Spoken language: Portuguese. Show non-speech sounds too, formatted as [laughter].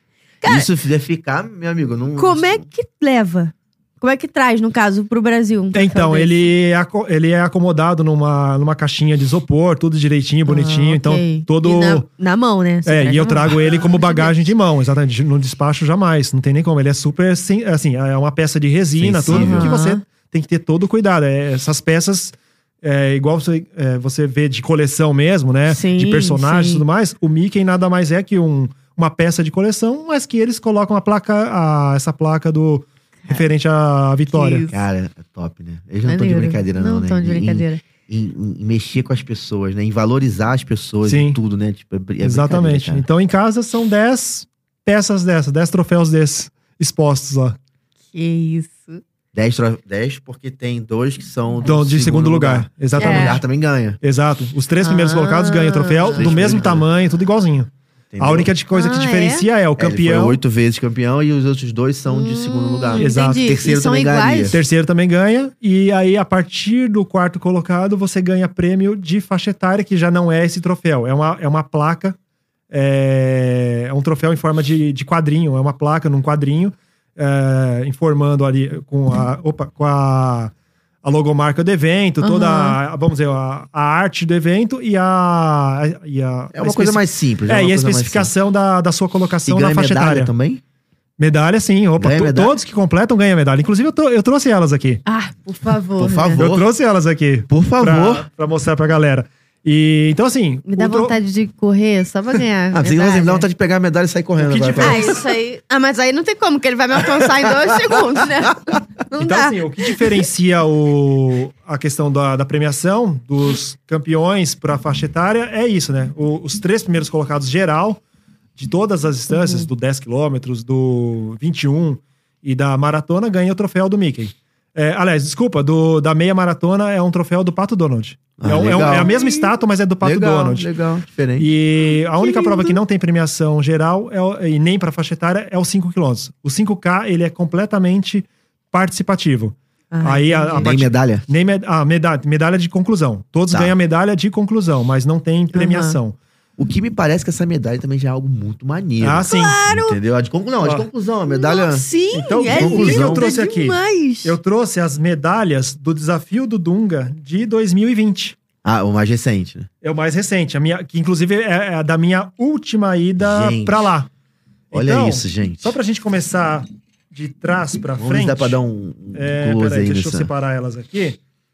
Isso fizer ficar, meu amigo, não... Como é que leva? Como é que traz, no caso, pro Brasil? um troféu Então, desse? ele é, aco- ele é acomodado numa, numa caixinha de isopor, tudo direitinho, bonitinho. Ah, Então, ok. todo. E na, na mão, né? Você É, traz e eu na mão. trago [laughs] ele como bagagem de mão, exatamente. No despacho, jamais. Não tem nem como. Ele é super. sen- Assim, é uma peça de resina, Sensível. tudo que você Aham. tem que ter todo cuidado. É, essas peças, é, igual você, é, você vê de coleção mesmo, né? Sim, de personagens e sim. tudo mais. O Mickey nada mais é que um, uma peça de coleção, mas que eles colocam a placa, a- essa placa do. referente à vitória. É. isso. Cara, é top, né? Eles não estão de Maneiro. brincadeira, não, né? Não tão de Em- em- brincadeira. Em, em- em mexer com as pessoas, né? Em valorizar as pessoas Sim. e tudo, né? Tipo, é br- é Exatamente. brincadeira, Então em casa são 10 peças dessas, 10 troféus desses expostos lá. Que isso. cara. 10, porque tem dois que são do Então, de segundo lugar. É. Segundo Exatamente. lugar Ah, também ganha. Exato. Os três primeiros Ah. colocados ganham o troféu Os três do mesmo primeiros. tamanho, tudo igualzinho. entendeu? A única de coisa que Ah, diferencia é, o É, ele foi campeão. oito vezes campeão e os outros dois são de segundo lugar. Hum, Exato. entendi. Terceiro e são também ganharia. iguais? Terceiro também ganha, e aí a partir do quarto colocado você ganha prêmio de faixa etária, que já não é esse troféu, é uma, é uma placa, é, é um troféu em forma de, de quadrinho, é uma placa num quadrinho, é, informando ali com a, opa, com a, a logomarca do evento, toda, Aham. a, vamos dizer, a, a arte do evento e a. E a É a uma especi- coisa mais simples. É, uma e a coisa mais especificação da, da sua simples. colocação E na ganha faixa medalha etária. também? Medalha, sim. Opa, Ganha to- medalha? todos que completam ganham medalha. Inclusive, eu, tô- eu trouxe elas aqui. Ah, por favor. Por né? favor. Eu trouxe elas aqui. Por favor. Pra, pra mostrar pra galera. E, então, assim. Me dá o tro- vontade de correr só pra ganhar. Ah, você vai me medalha. dar vontade de pegar a medalha e sair correndo. que agora. Ah, isso aí. Ah, mas aí não tem como, que ele vai me alcançar em dois segundos, [laughs] né? Não então, dá. assim, o que diferencia o, a questão da, da premiação dos campeões para faixa etária é isso, né? O- os três primeiros colocados geral, de todas as distâncias, Uhum. do 10 quilômetros, do 21 e da maratona, ganha o troféu do Mickey. É, aliás, desculpa, do, da meia maratona é um troféu do Pato Donald. Ah, é, um- é um- legal. é a mesma estátua, mas é do Pato legal, Donald. legal, diferente. E a única prova que não tem premiação geral é o- e nem para faixa etária é os 5 km. O 5K ele é completamente participativo. Ah, Aí a, a Nem parte- medalha. nem med- a medalha, medalha de conclusão. Todos Tá. ganham medalha de conclusão, mas não tem premiação. O que me parece que essa medalha também já é algo muito maneiro. Ah, sim. Entendeu? A de conclusão, não, a de Ó. conclusão, a medalha. Não, sim, Então, é conclusão. lindo Eu trouxe aqui. demais. Eu trouxe as medalhas do desafio do Dunga de 2020. Ah, o mais recente, né? É o mais recente, a minha, que inclusive é é a da minha última ida Gente. pra lá. Olha Então, isso, gente. Só pra gente começar de trás pra Vamos ver frente. se dá pra dar um, um É, close peraí, aí deixa eu nessa. separar elas aqui.